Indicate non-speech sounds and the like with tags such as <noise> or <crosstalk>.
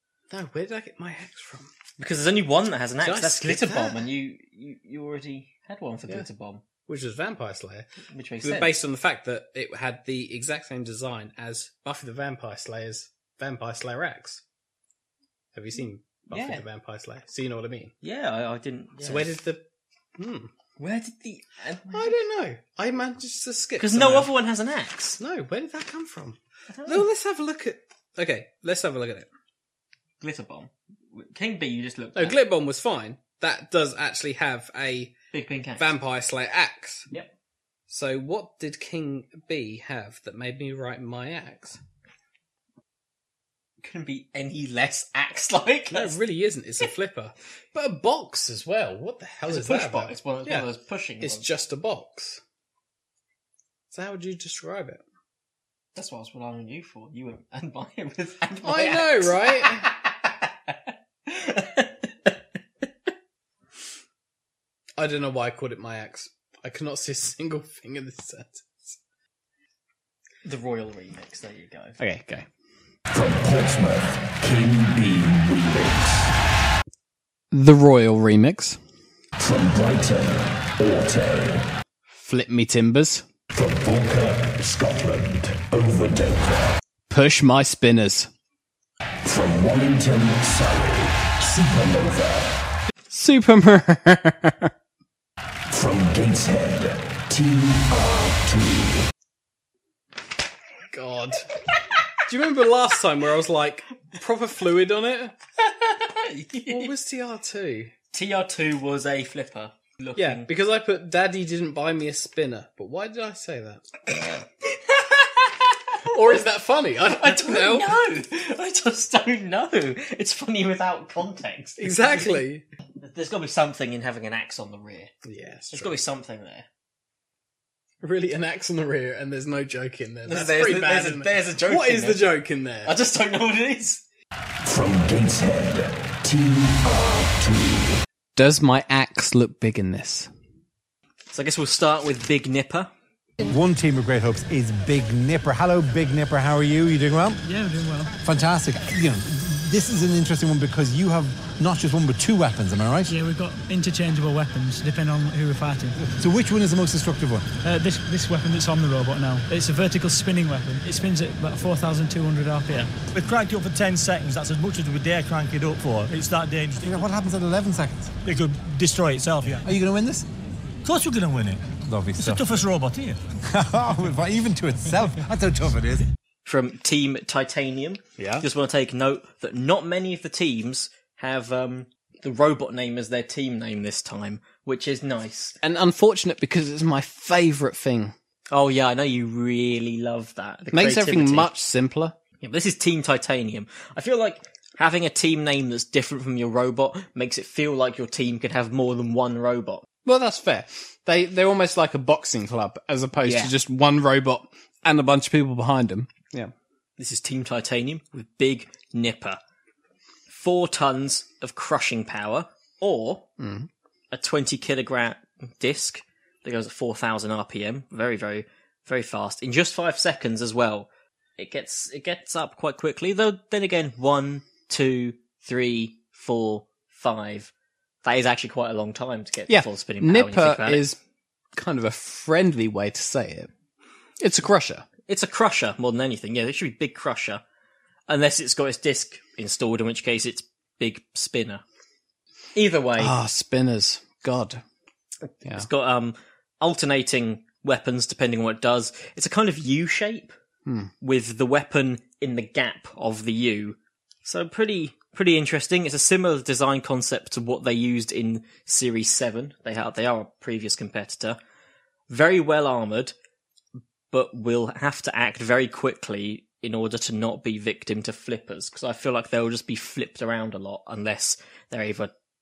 No, where did I get my axe from? because there's only one that has an Did axe. I That's skip glitter that? bomb, and you, you, you already had one for Yeah. glitter bomb, Which was Vampire Slayer. which makes sense. Based on the fact that it had the exact same design as Buffy the Vampire Slayer's Vampire Slayer axe. Have you seen Buffy Yeah. the Vampire Slayer? So you know what I mean. yeah, I, I didn't. So yeah. where did the? Hmm. where did the? I don't know. I managed to skip Because no somehow. other one has an axe. No, where did that come from? don't No, let's have a look at. Okay, let's have a look at it. Glitter bomb. King B, you just looked. No, at. Glitbomb was fine. That does actually have a Big pink axe. Vampire Slayer axe. Yep. So what did King B have that made me write my axe? Couldn't be any less <laughs> axe-like. No, it really isn't. It's a flipper, but a box as well. What the hell It's a is push that? bot. about? It's one of, Yeah. one of those pushing It's ones. just a box. So how would you describe <laughs> it? That's what I was relying on you for. You went <laughs> and buy it with and buy I know, right? <laughs> right? I don't know why I called it my axe. I cannot see a single <laughs> thing in this sentence. <laughs> the Royal Remix. There you go. Okay, go. From Portsmouth, King Bean Remix. The Royal Remix, From Brighton, Auto. Flip Me Timbers, From Falkirk, Scotland, Overdover. Push My Spinners, From Wellington, Surrey, Supernova. Super. <laughs> Mar- From Gateshead, TR2. God. <laughs> Do you remember last time where I was like proper fluid on it? <laughs> What was TR2? TR2 was a flipper. Looking. Yeah, because I put Daddy didn't buy me a spinner. But why did I say that? <laughs> or is that funny? I, I don't know. No, I just don't know. It's funny without context. Exactly. There's got to be something in having an axe on the rear. Yeah, it's There's got true. to be something there. really an axe on the rear, and there's no joke in there. That's there's pretty the- bad. there's a- isn't it? there's a joke What in is there. the joke in there? I just don't know what it is. From Gateshead, TR2. Does my axe look big in this? So I guess we'll start with Big Nipper. One team of great hopes is Big Nipper. Hello, Big Nipper. How are you? You doing well? Yeah, we're doing well. Fantastic. You know, this is an interesting one because you have not just one but two weapons. Am I right? Yeah, we've got interchangeable weapons depending on who we're fighting. So which one is the most destructive one? Uh, this this weapon that's on the robot now, it's a vertical spinning weapon. It spins at about 4,200 RPM. We've cranked it up for 10 seconds. That's as much as we dare crank it up for. It's that dangerous. You know, what happens at 11 seconds? It could destroy itself, yeah. Are you going to win this? Of course we're going to win it. Lovely It's the stuff. toughest robot here. <laughs> Oh, Even to itself, that's how tough it is. from Team Titanium. Yeah. Just want to take note that not many of the teams have um, the robot name as their team name this time, which is nice. And unfortunate because it's my favourite thing. Oh yeah, I know you really love that. The Makes everything creativity. much simpler. Yeah, but this is Team Titanium. I feel like having a team name that's different from your robot makes it feel like your team could have more than one robot. Well, that's fair. They they're almost like a boxing club as opposed Yeah. to just one robot and a bunch of people behind them. Yeah. This is Team Titanium with Big Nipper. Four tons of crushing power or a 20 kilogram disc that goes at 4,000 RPM. Very, very, very fast. In just five seconds as well. It gets, it gets up quite quickly. Though then again, one, two, three, four, five. That is actually quite a long time to get Yeah. full spinning power. when you think Nipper about it. is kind of a friendly way to say it. It's a crusher. it's a crusher more than anything. Yeah, it should be big crusher, unless it's got its disc installed, in which case it's big spinner. Either way, Ah, spinners. God. it's got um alternating weapons depending on what it does. It's a kind of U shape with the weapon in the gap of the U. So pretty pretty interesting. It's a similar design concept to what they used in Series Seven. They have they are a previous competitor. Very well armored, but will have to act very quickly in order to not be victim to flippers. Because I feel like they'll just be flipped around a lot unless they're either